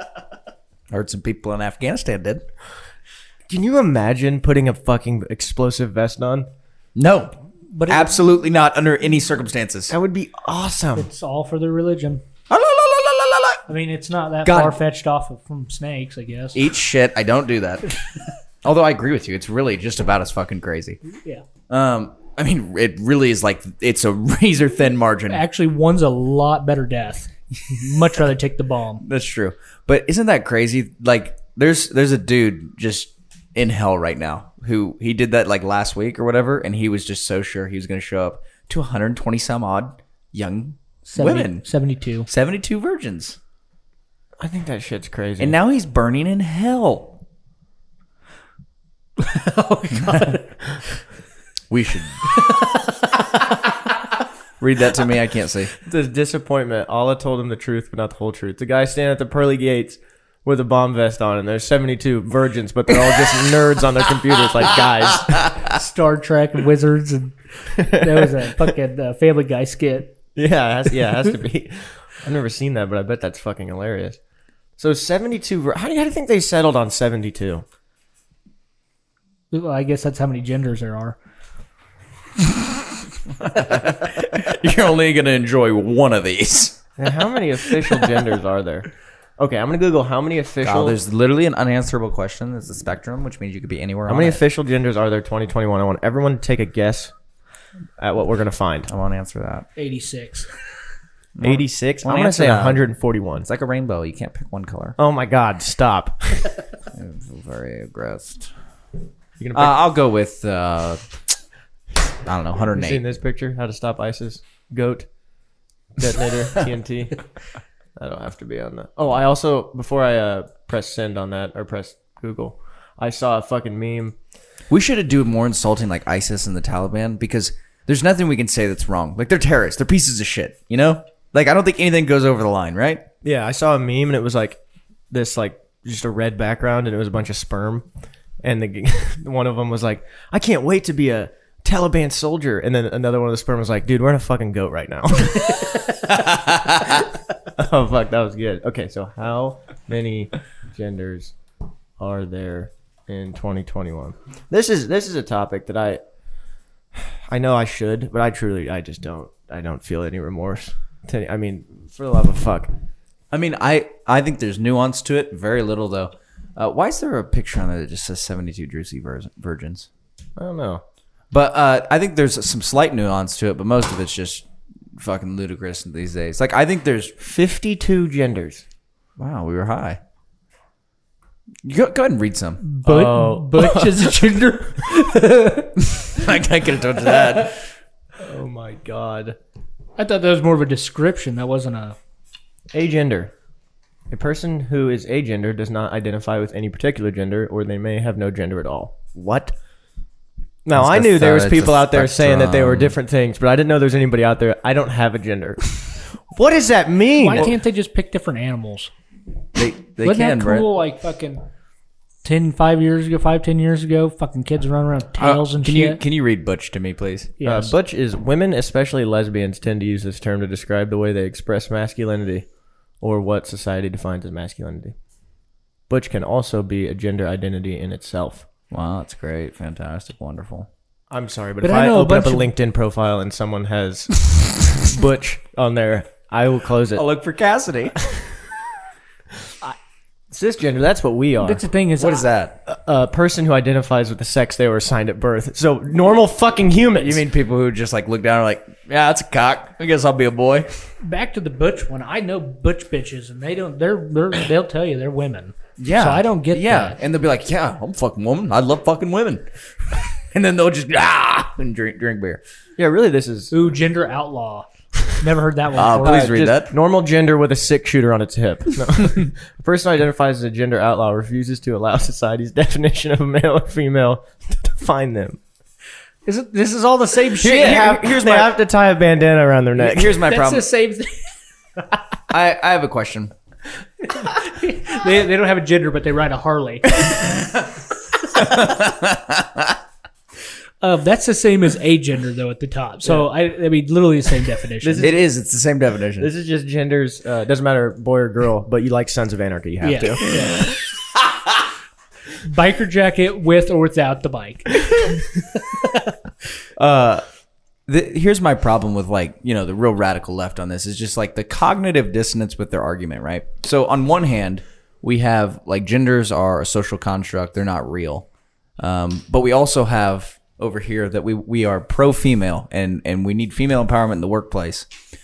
Heard some people in Afghanistan did. Can you imagine putting a fucking explosive vest on? No, But it, absolutely not under any circumstances. That would be awesome. it's all for their religion. Ah, la, la, la, la, la, la. I mean, it's not that God. far fetched off of, from snakes, I guess. Eat shit. I don't do that. Although I agree with you, it's really just about as fucking crazy. Yeah, Um, I mean, it really is like it's a razor thin margin. actually, one's a lot better death. Much rather take the bomb. That's true. But isn't that crazy? Like there's there's a dude just in hell right now who he did that like last week or whatever, and he was just so sure he was gonna show up to 120 some odd young 70 women. seventy-two. 72 virgins. I think that shit's crazy. And now he's burning in hell. oh god. we should read that to me, I can't see. the disappointment. Allah told him the truth, but not the whole truth. The guy standing at the pearly gates with a bomb vest on, and there's 72 virgins, but they're all just nerds on their computers, like guys. Star Trek and wizards, and that was a fucking uh, Family Guy skit. Yeah, it has, yeah, it has to be. I've never seen that, but I bet that's fucking hilarious. So 72. vir- How do you, how do you think they settled on 72? Well, I guess that's how many genders there are. You're only gonna enjoy one of these. And how many official genders are there? Okay, I'm gonna Google how many Wow, official. there's literally an unanswerable question. It's a spectrum, which means you could be anywhere. how many official genders are there 2021? I want everyone to take a guess at what we're gonna find. I won't answer that. Eighty-six. 86. I'm Wanna gonna answer say that? 141. It's like a rainbow. You can't pick one color. Oh my God! Stop. I'm very aggressed. You're gonna Uh, I'll go with uh, I don't know, pick, you seen 108. this picture? How to stop ISIS? Goat, detonator, TNT. I don't have to be on that. Oh, I also before I uh, press send on that or press Google, I saw a fucking meme. We should do more insulting like ISIS and the Taliban because there's nothing we can say that's wrong. Like they're terrorists. They're pieces of shit. You know. Like I don't think anything goes over the line, right? Yeah, I saw a meme and it was like this, like just a red background, and it was a bunch of sperm. And the g- one of them was like, "I can't wait to be a Taliban soldier," and then another one of the sperm was like, "Dude, we're in a fucking goat right now." oh fuck, that was good. Okay, so how many genders are there in 2021? This is this is a topic that I I know I should, but I truly I just don't I don't feel any remorse. To- I mean, for the love of fuck. I mean, I I think there's nuance to it. Very little though. Uh, why is there a picture on there that just says 72 juicy vir- virgins? I don't know. But uh, I think there's some slight nuance to it, but most of it's just fucking ludicrous these days. Like I think there's 52 genders. wow, we were high. You Go, go ahead and read some. But Oh. Butch is a gender. I could have told you that. Oh my god. I thought that was more of a description. That wasn't a. Agender. A person who is agender does not identify with any particular gender or they may have no gender at all. What? Now, It's I the knew there third- was it's a people out there saying that they were spectrum. different things, but I didn't know there was anybody out there. I don't have a gender. what does that mean? Why can't they just pick different animals? They they Wasn't can, that Brent. cool? Like fucking 10, 5 years ago, five, ten years ago, fucking kids running around with Uh, tails and can shit. you can you read Butch to me, please? Uh, Yes. butch is women, especially lesbians, tend to use this term to describe the way they express masculinity or what society defines as masculinity. Butch can also be a gender identity in itself. Wow, that's great, fantastic, wonderful. I'm sorry, but, But if I I, know a open up a bunch of- LinkedIn profile and someone has Butch on there, I will close it. look for Cassidy. Cisgender, that's what we are. That's the thing is, what is that? A person who identifies with the sex they were assigned at birth. So normal fucking humans. You mean people who just like look down and are like, yeah, that's a cock. I guess I'll be a boy. back to the butch one. I know butch bitches, and they don't. They're, they're they'll tell you they're women. Yeah. So I don't get Yeah. that. And they'll be like, yeah, I'm a fucking woman. I love fucking women. and then they'll just, ah, and drink, drink beer. Yeah, really, this is Ooh, gender outlaw. Never heard that one. Ah, Uh, before. please read just that. Normal gender with a six shooter on its hip. No. a person who identifies as a gender outlaw refuses to allow society's definition of male or female to define them. Is it, this is all the same shit. They have- they have to tie a bandana around their neck. here's my That's problem. the same thing. I, I have a question. They, they don't have a gender, but they ride a Harley. uh, that's the same as a gender, though, at the top. So, I, I mean, literally the same definition. It is. It's the same definition. This is just genders. Uh, doesn't matter boy or girl, but you like Sons of Anarchy. You have Yeah. to. Biker jacket with or without the bike. the, here's my problem with like you know the real radical left on this is just like the cognitive dissonance with their argument right so on one hand we have like genders are a social construct they're not real um, but we also have over here that we we are pro female and and we need female empowerment in the workplace